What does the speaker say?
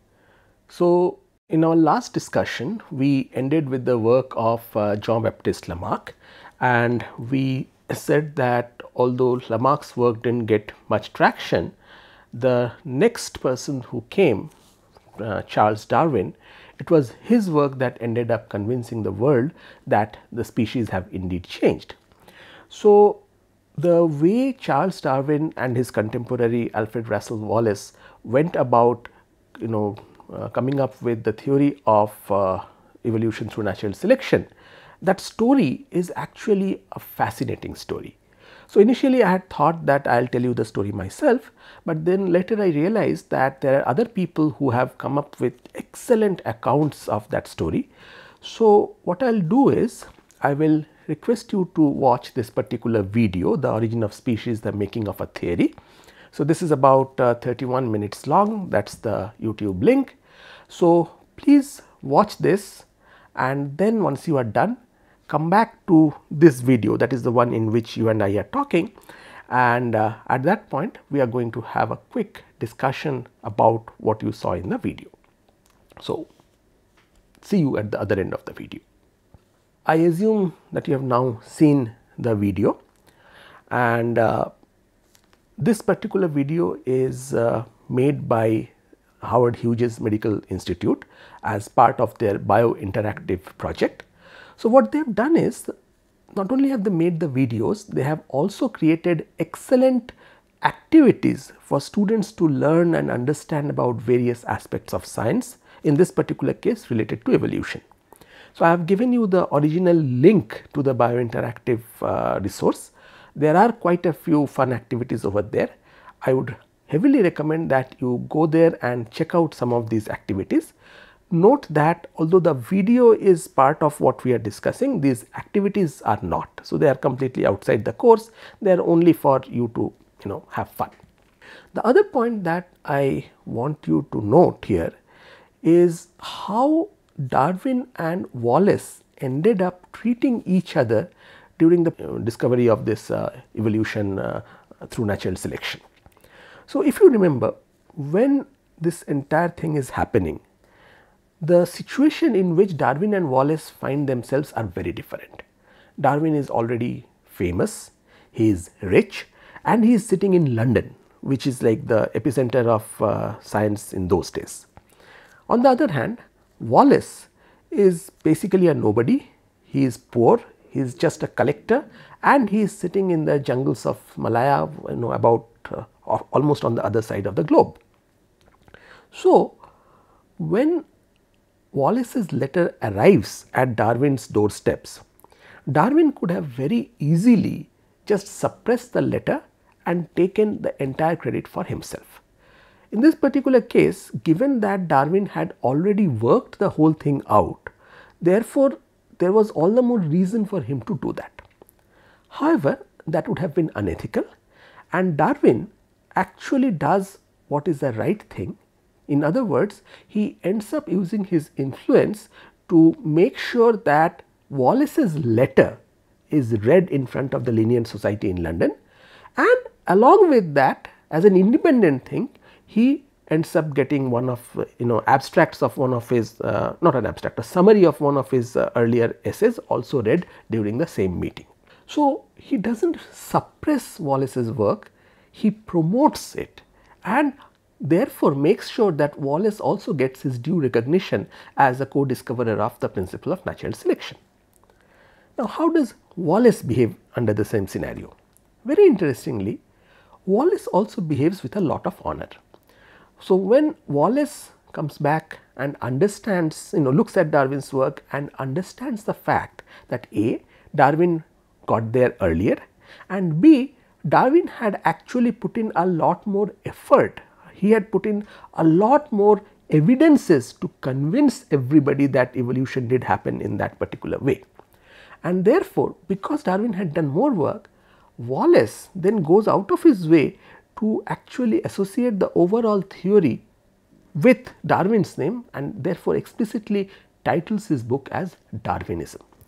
So, in our last discussion, we ended with the work of uh, Jean-Baptiste Lamarck and we said that although Lamarck's work did not get much traction, the next person who came, uh, Charles Darwin, it was his work that ended up convincing the world that the species have indeed changed. So, the way Charles Darwin and his contemporary Alfred Russel Wallace went about you know coming up with the theory of uh, evolution through natural selection, that story is actually a fascinating story. So, initially I had thought that I will tell you the story myself, but then later I realized that there are other people who have come up with excellent accounts of that story. So, what I will do is I will request you to watch this particular video the origin of species the making of a theory. So, this is about uh, 31 minutes long that is the YouTube link. So, please watch this and then once you are done come back to this video that is the one in which you and I are talking and uh, at that point we are going to have a quick discussion about what you saw in the video. So, see you at the other end of the video. I assume that you have now seen the video and uh, this particular video is uh, made by Howard Hughes Medical Institute as part of their biointeractive project so, what they have done is not only have they made the videos, they have also created excellent activities for students to learn and understand about various aspects of science, in this particular case related to evolution. So, I have given you the original link to the biointeractive uh, resource. There are quite a few fun activities over there. I would heavily recommend that you go there and check out some of these activities note that although the video is part of what we are discussing, these activities are not. So, they are completely outside the course, they are only for you to you know have fun. The other point that I want you to note here is how Darwin and Wallace ended up treating each other during the discovery of this uh, evolution uh, through natural selection. So, if you remember when this entire thing is happening the situation in which Darwin and Wallace find themselves are very different. Darwin is already famous, he is rich and he is sitting in London which is like the epicenter of uh, science in those days. On the other hand, Wallace is basically a nobody, he is poor, he is just a collector and he is sitting in the jungles of Malaya you know about uh, almost on the other side of the globe. So, when Wallace's letter arrives at Darwin's doorsteps, Darwin could have very easily just suppressed the letter and taken the entire credit for himself. In this particular case, given that Darwin had already worked the whole thing out, therefore, there was all the more reason for him to do that. However, that would have been unethical and Darwin actually does what is the right thing. In other words, he ends up using his influence to make sure that Wallace's letter is read in front of the Linnean Society in London. And along with that as an independent thing he ends up getting one of you know abstracts of one of his uh, not an abstract a summary of one of his uh, earlier essays also read during the same meeting. So, he does not suppress Wallace's work he promotes it and therefore makes sure that Wallace also gets his due recognition as a co-discoverer of the principle of natural selection. Now, how does Wallace behave under the same scenario? Very interestingly, Wallace also behaves with a lot of honor. So, when Wallace comes back and understands, you know, looks at Darwin's work and understands the fact that A, Darwin got there earlier and B, Darwin had actually put in a lot more effort he had put in a lot more evidences to convince everybody that evolution did happen in that particular way. And therefore, because Darwin had done more work, Wallace then goes out of his way to actually associate the overall theory with Darwin's name and therefore explicitly titles his book as Darwinism.